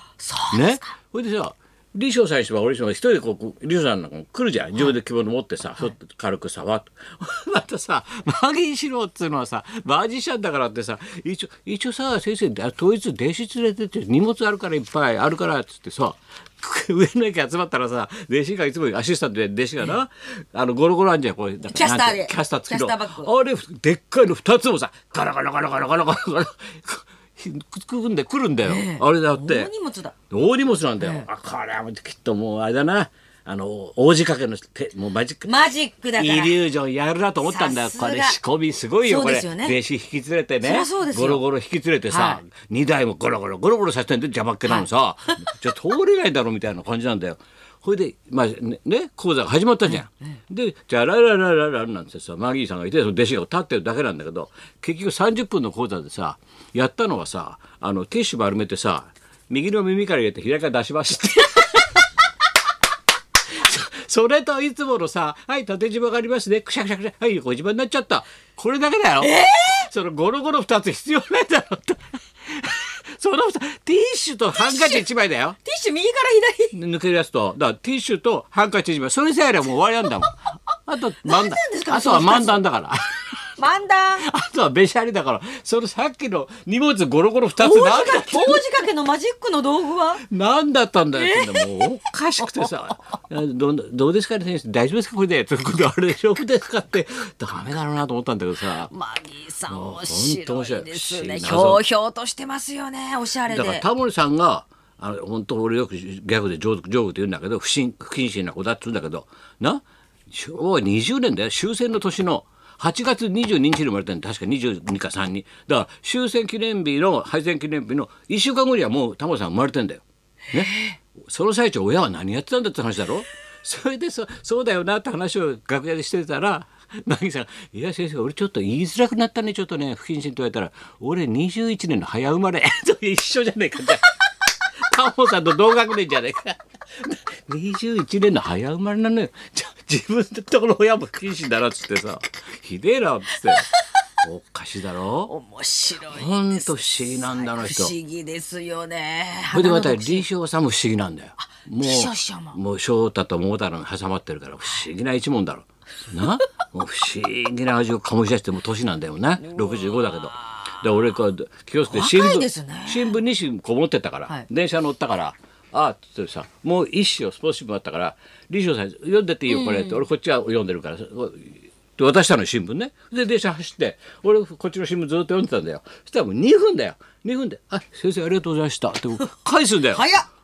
そうね、それでさ李翔さんにしても俺にしても一人でこう李翔さんなんかも来るじゃん自分で着物持ってさ、そっと軽くさわっとまたさマギー四郎っつうのはさマジシャンだからってさ一応一応さ先生あ当日弟子連れてって荷物あるからいっぱいあるからっつってさ上の駅集まったらさ弟子がいつもアシスタントで弟子がな、あのゴロゴロあんじゃんこうなんかキャスターでなんてキャスター付きのキャスターバッグあれでっかいの2つもさガラガラガラガラガラガラガラくるんでくるんだよ、あれだって。大荷物だ大荷物なんだよ、あこれはもうきっともうあれだなあの大仕掛けの手もうマジックマジックだかイらリュージョンやるなと思ったんだよさすこがれ仕込みすごいよそうこれですよね弟子引き連れてそりねゃそうですよゴロゴロ引き連れてさ、は二2台もゴロゴロゴロゴロさせてんで邪魔っ気なのさ、じゃ通れないだろみたいな感じなんだよ。ほいで、まあねね講座が始まったじゃん。で「じゃあラララララ」なんてさマギーさんがいてその弟子が立ってるだけなんだけど結局30分の講座でさやったのはさあのティッシュ丸めてさ右の耳から入れて 左から出しました。それといつものさ、はい、縦じまがありますね。くしゃくしゃくしゃ。はい、横じまになっちゃった。これだけだよ。そのゴロゴロ二つ必要ないだろうと。その二つティッシュとハンカチ一枚だよ。ティッシュ右から左抜けるやつと、だからティッシュとハンカチ一枚。それさえあればもう終わりなんだもん。あと、漫談んです。かあとは漫談だから。漫談あとはべしゃりだから。そのさっきの荷物ゴロゴロ二大つ仕なんだ掛け大仕掛けのマジックの道具は何だったんだよって言うんだもうおかしくて さ「どんなどうですかね先生大丈夫ですかこれで」ってことあれ丈夫 ですかってダメだろうなと思ったんだけどさマギーさん面本当面白白いいです不ね思議ひなょうひょうとしてますよねおしゃれだからでタモリさんがあの本当俺よくギャグでジョークジョークって言うんだけど不審不謹慎な子だっつうんだけどな昭和20年だよ終戦の年の8月22日に生まれてんだ確か22か3にだから終戦記念日の敗戦記念日の1週間後にはもうタモリさん生まれてんだよ。ね、その最中親は何やってたんだって話だろそれでそそうだよなって話を楽屋でしてたらマギさん「いや先生俺ちょっと言いづらくなったねちょっとね不謹慎」って言われたら「俺21年の早生まれ」 と一緒じゃねえかじゃあタモさんと同学年じゃねえか21年の早生まれなのよじゃあ自分のところ親も不謹慎だなっつってさひでえなっつっておかしいだろ面白いほんと不思議なんだあの不人思議ですよねそれでまた李承さんも不思議なんだよ。も李承師匠もうもう翔太と桃太郎に挟まってるから不思議な一問だ ろ。なもう不思議な味を醸し出してもう年なんだよね65だけど。で俺こう気をつけて新若い聞、ですね新聞2紙こもってたから、はい電車乗ったから。あっつってさもう一紙をスポーツ新聞あったから「李承さん読んでっていいよこれ」って、俺こっちは読んでるからで渡したのよ新聞ねで電車走って俺こっちの新聞ずっと読んでたんだよそしたらもう2分だよ2分で「あ先生ありがとうございました」って返すんだよ早っ